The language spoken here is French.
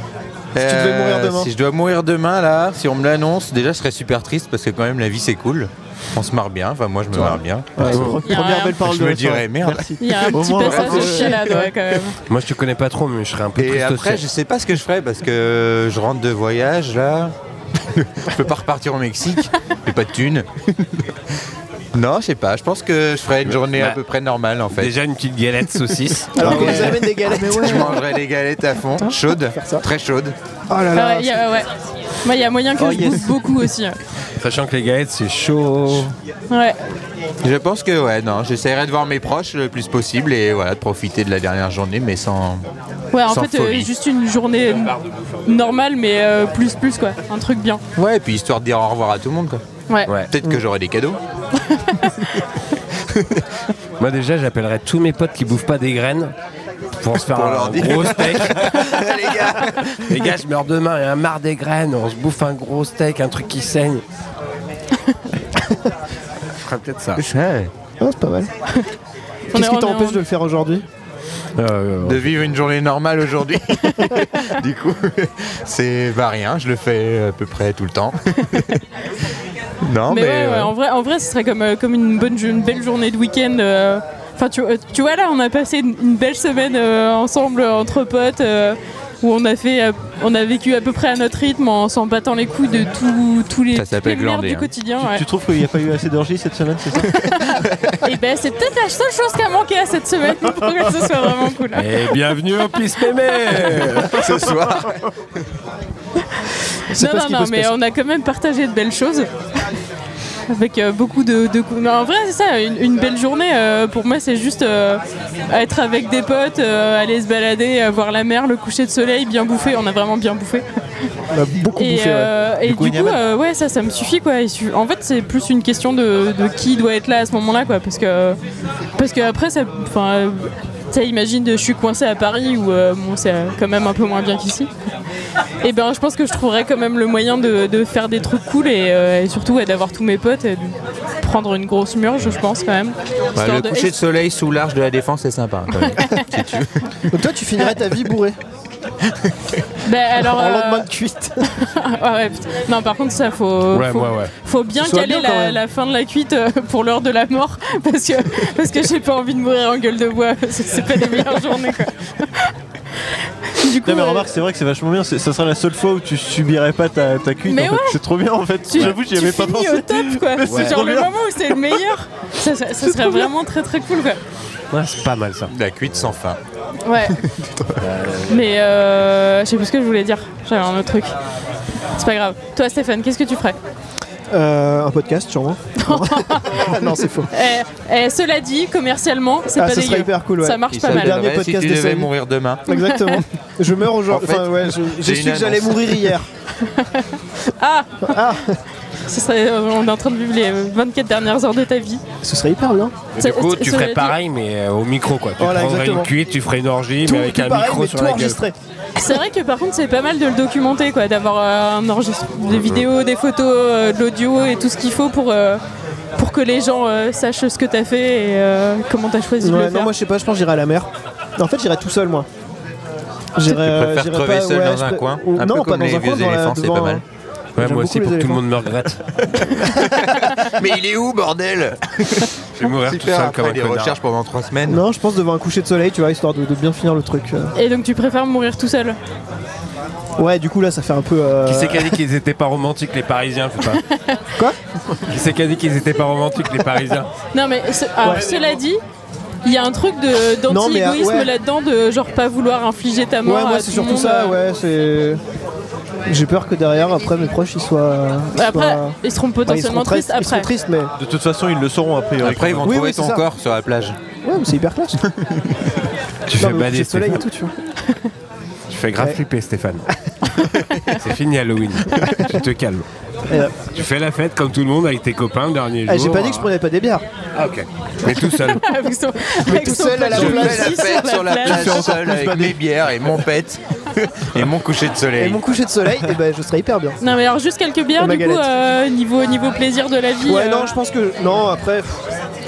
Si tu devais mourir demain. euh, Si je dois mourir demain, là, si on me l'annonce, déjà, je serais super triste parce que quand même, la vie, c'est cool. On se marre bien. Enfin, moi, je me marre bien. Y a Première rien. belle parole Je de me la soirée. dirais, merde. Merci. Il y a un Au petit moins, passage de bravo. chialade, ouais, quand même. Moi, je te connais pas trop, mais je serais un peu Et triste après, aussi. je sais pas ce que je ferais parce que je rentre de voyage là. je peux pas repartir au Mexique, j'ai pas de thunes. non, je sais pas, je pense que je ferais une journée à Bah, peu près normale en fait. Déjà une petite galette saucisse. Alors qu'on nous amène des galettes. Je mangerais les galettes à fond, chaudes, très chaudes. Oh là Oh, Ah là. ouais, y a- ouais. Moi, il y a moyen que je bouffe beaucoup aussi. ouais. Sachant que les galettes, c'est chaud. Ouais. Je pense que ouais, non, j'essaierai de voir mes proches le plus possible et voilà, de profiter de la dernière journée mais sans. Ouais, en Sans fait, euh, folie. juste une journée n- normale, mais euh, plus, plus, quoi. Un truc bien. Ouais, et puis histoire de dire au revoir à tout le monde quoi. Ouais. Ouais. Peut-être que j'aurai des cadeaux. Moi, déjà, j'appellerais tous mes potes qui bouffent pas des graines pour se faire Pour leur un dire. gros steak. les gars, les gars, je meurs demain, il y a un marre des graines, on se bouffe un gros steak, un truc qui saigne. Je ferais peut-être ça. Ah, c'est pas mal. Qu'est-ce on qui est- t'empêche on- de le faire aujourd'hui Euh, de vivre une journée normale aujourd'hui. du coup, c'est pas rien, je le fais à peu près tout le temps. non, Ah, Mais, mais, ouais, ouais, ouais. en vrai, en vrai, ce serait comme, euh, comme une, bonne, jo- une belle journée de week-end. euh. Enfin, tu, euh, tu vois, là, on a passé une, une belle semaine euh, ensemble euh, entre potes. euh, où on a, fait, euh, on a vécu à peu près à notre rythme en s'en battant les coups de tout, tous les, Ça toutes les s'appelle merdes glander, du hein. quotidien. Tu- ouais. Tu trouves qu'il n'y a pas eu assez d'orgie cette semaine, c'est ça Et ben c'est peut-être la seule chose qui a manqué à cette semaine pour que ce soit vraiment cool. Et bienvenue au Pisse Mémé ce soir. C'est Non, pas non, ce qui non, peut se mais passer. on a quand même partagé de belles choses. Avec euh, beaucoup de, de cou- Non, en vrai, c'est ça, une, une belle journée. euh, pour moi, c'est juste euh, être avec des potes, euh, aller se balader, euh, voir la mer, le coucher de soleil, bien bouffer. On a vraiment bien bouffé. On a beaucoup Et, bouffé. ouais. euh, et Du du coup, coup, il y a même- euh, ouais, ça, ça me suffit quoi. Il suffit- En fait, c'est plus une question de, de qui doit être là à ce moment-là quoi, parce que parce que après, ça, enfin, euh, tu sais, imagine, de- je suis coincé à Paris où euh, bon, c'est euh, quand même un peu moins bien qu'ici. Et ben, je pense que je trouverais quand même le moyen de, de faire des trucs cool et, euh, et surtout ouais, d'avoir tous mes potes et de prendre une grosse murge, je pense quand même. Bah, Histoire le de- coucher de soleil sous l'arche de la défense, c'est sympa. quand même. Donc toi, tu finirais ta vie bourré Ben, alors, en euh, lendemain de cuite. ah ouais, putain. non, par contre, ça faut. Ouais, faut- ouais, ouais. Faut bien soit caler bien, quand la, même. la fin de la cuite euh, pour l'heure de la mort parce que, parce que j'ai pas envie de mourir en gueule de bois. C'est- C'est pas les meilleures journées quoi. Du coup, Non mais euh, remarque, c'est vrai que c'est vachement bien, c'est- ça sera la seule fois où tu subirais pas ta, ta cuite. Mais en fait. ouais. C'est trop bien en fait, tu, j'avoue j'y tu avais pas finis pensé. au top quoi. c'est C'est genre trop le bien. moment où c'est le meilleur. Ça, ça- ça serait vraiment très très cool quoi. Ouais, C'est pas mal ça. La cuite sans fin. Ouais. Mais euh, je sais plus ce que je voulais dire. J'avais un autre truc. C'est pas grave. Toi Stéphane, qu'est-ce que tu ferais Euh, un podcast, sûrement. non, c'est faux. Eh, eh, Cela dit, commercialement, c'est Ah, pas ce dégueu. serait hyper cool, ouais. Ça marche Il pas mal. s'appelle- dernier s'appellerait si podcast tu de devais sa vie. mourir demain. Exactement. Je meurs aujourd'hui. En fait, Enfin, ouais, je- j'ai j'ai su une que j'allais annonce. mourir hier. Ah, Ce serait- euh, on est en train de vivre les euh, 24 dernières heures de ta vie. Ce serait hyper bien. Et Ça- du coup, ça- tu ça- ferais pareil, mais euh, au micro quoi. Tu Voilà, prendrais exactement. une cuite, tu ferais une orgie, mais avec tout un pareil, micro mais sur tout la gueule. enregistré. C'est vrai que par contre, c'est pas mal de le documenter, quoi, d'avoir euh, un enregistrement des vidéos, des photos, euh, de l'audio et tout ce qu'il faut pour, euh, pour que les gens euh, sachent ce que t'as fait et euh, comment t'as choisi de Ouais, le non, faire. moi je sais pas, je pense que j'irai à la mer. En fait, j'irai tout seul, moi. J'irai. Tu euh, préfères j'irai crever pas- seul ouais, dans je un pré- coin ou- Un Non, peu pas comme dans les un coin, vieux dans la- éléphants, c'est devant- euh, pas mal. Ouais, J'aime moi aussi, beaucoup pour les que tout le monde me regrette. Mais il est où, bordel Je vais mourir tout Super, seul comme après un des connard. recherches pendant trois semaines. Non, je pense devant un coucher de soleil, tu vois, histoire de, de bien finir le truc. euh. Et donc, tu préfères mourir tout seul Ouais, du coup là, ça fait un peu. euh, Qui c'est qui a dit qu'ils étaient pas romantiques les Parisiens faut pas. Quoi Qui c'est qui a dit qu'ils étaient pas romantiques les Parisiens Non, mais ce- alors, cela dit. Il y a un truc de- Non, mais, euh, d'anti-égoïsme ouais. là-dedans, de genre pas vouloir infliger ta mort Ouais, à moi c'est tout le surtout monde, ça, euh. ouais, c'est. J'ai peur que derrière, après, mes proches ils soient. ils Bah, Après, ils soient- seront Enfin, ils seront potentiellement tristes tristes, ils seront euh, après. tristes, mais. De toute façon, ils le sauront a priori. Après, ils vont Oui, trouver oui, c'est ton ça. corps sur la plage. Ouais, mais c'est hyper classe. Tu Non, fais mais au coucher bader de soleil et Stéphane. tout, tu vois. Tu fais grave Ouais. flipper Stéphane. c'est fini Halloween. Je te calme. Et, euh, Tu fais la fête comme tout le monde avec tes copains le dernier jour. eh, J'ai pas dit hein. que je prenais pas des bières. Ah ok. Mais tout seul. avec son, avec tout son seul à la petit plage. souci fête sur la plage plage. seul avec mes bières et mon pet. Et mon coucher de Et soleil. mon coucher de soleil, eh ben, je serais hyper bien. Non, mais alors juste quelques bières, Oh, ma du coup, galette. euh, niveau, niveau plaisir de la vie. Ouais, euh, non, je pense que. Non, après. pff,